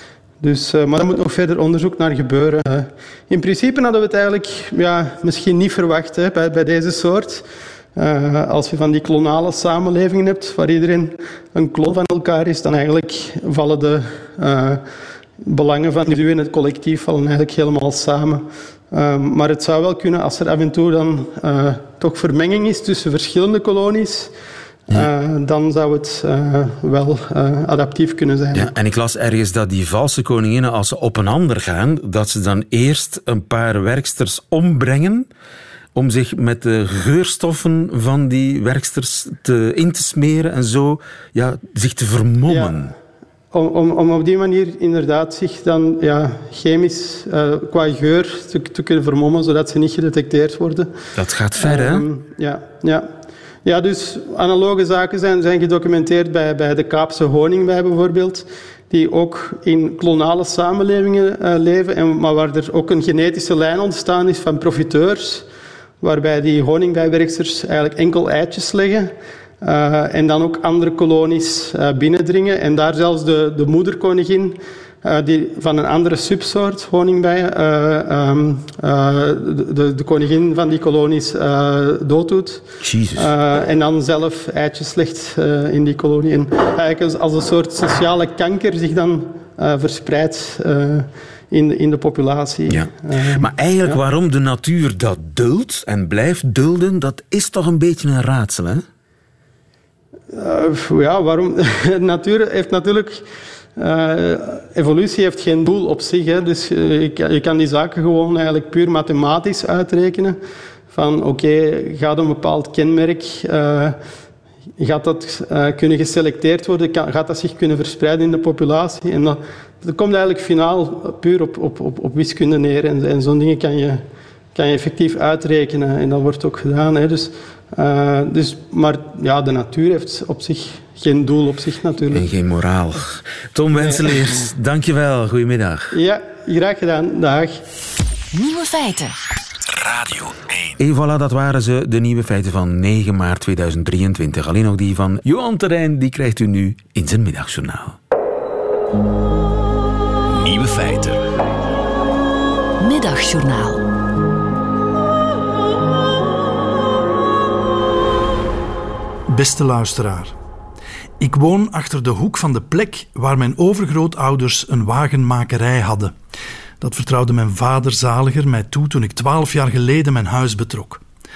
dus, uh, maar daar moet nog verder onderzoek naar gebeuren. Uh, in principe hadden we het eigenlijk ja, misschien niet verwacht hè, bij, bij deze soort. Uh, als je van die klonale samenlevingen hebt, waar iedereen een klon van elkaar is, dan eigenlijk vallen de belangen van individu en het collectief vallen eigenlijk helemaal samen. maar het zou wel kunnen als er af en toe dan toch vermenging is tussen verschillende kolonies. Ja. Uh, dan zou het uh, wel uh, adaptief kunnen zijn. Ja, en ik las ergens dat die valse koninginnen, als ze op een ander gaan, dat ze dan eerst een paar werksters ombrengen om zich met de geurstoffen van die werksters te, in te smeren en zo ja, zich te vermommen. Ja. Om, om, om, op die manier inderdaad zich dan ja, chemisch uh, qua geur te, te, kunnen vermommen, zodat ze niet gedetecteerd worden. Dat gaat ver, um, hè? Ehm, ja, ja. Ja, dus analoge zaken zijn, zijn gedocumenteerd bij, bij de Kaapse honingbij bijvoorbeeld, die ook in klonale samenlevingen uh, leven, en, maar waar er ook een genetische lijn ontstaan is van profiteurs, waarbij die honingbijwerksters eigenlijk enkel eitjes leggen uh, en dan ook andere kolonies uh, binnendringen en daar zelfs de, de moederkoningin die van een andere subsoort honingbijen uh, um, uh, de, de, koningin van die kolonies dooddoet. en dan zelf eitjes legt in die kolonie. En eigenlijk als een soort sociale kanker zich dan verspreidt in, de, in de populatie. Ja. maar eigenlijk ja. waarom de natuur dat duldt en blijft dulden, dat is toch een beetje een raadsel, hè? ja, waarom? de natuur heeft natuurlijk uh, evolutie heeft geen doel op zich. Hè. Dus je, je, kan die zaken gewoon eigenlijk puur mathematisch uitrekenen. Van oké, gaat een bepaald kenmerk, uh, gaat dat kunnen geselecteerd worden, gaat dat zich kunnen verspreiden in de populatie? En dat, dat komt eigenlijk finaal puur op, op, op, op wiskunde neer. En, en zo'n dingen kan je, kan je effectief uitrekenen. En dat wordt ook gedaan. Hè. Dus, dus, maar ja, de natuur heeft op zich geen doel op zich natuurlijk. En geen moraal. Tom Wenseleers, nee. dankjewel. Goedemiddag. Ja, graag gedaan. Dag. Nieuwe feiten. Radio 1. En voilà, dat waren ze, de nieuwe feiten van 9 maart 2023. Alleen nog die van Johan Terrein, die krijgt u nu in zijn middagjournaal. Nieuwe feiten. Middagjournaal. Beste luisteraar. Ik woon achter de hoek van de plek waar mijn overgrootouders een wagenmakerij hadden. Dat vertrouwde mijn vader zaliger mij toe toen ik twaalf jaar geleden mijn huis betrok.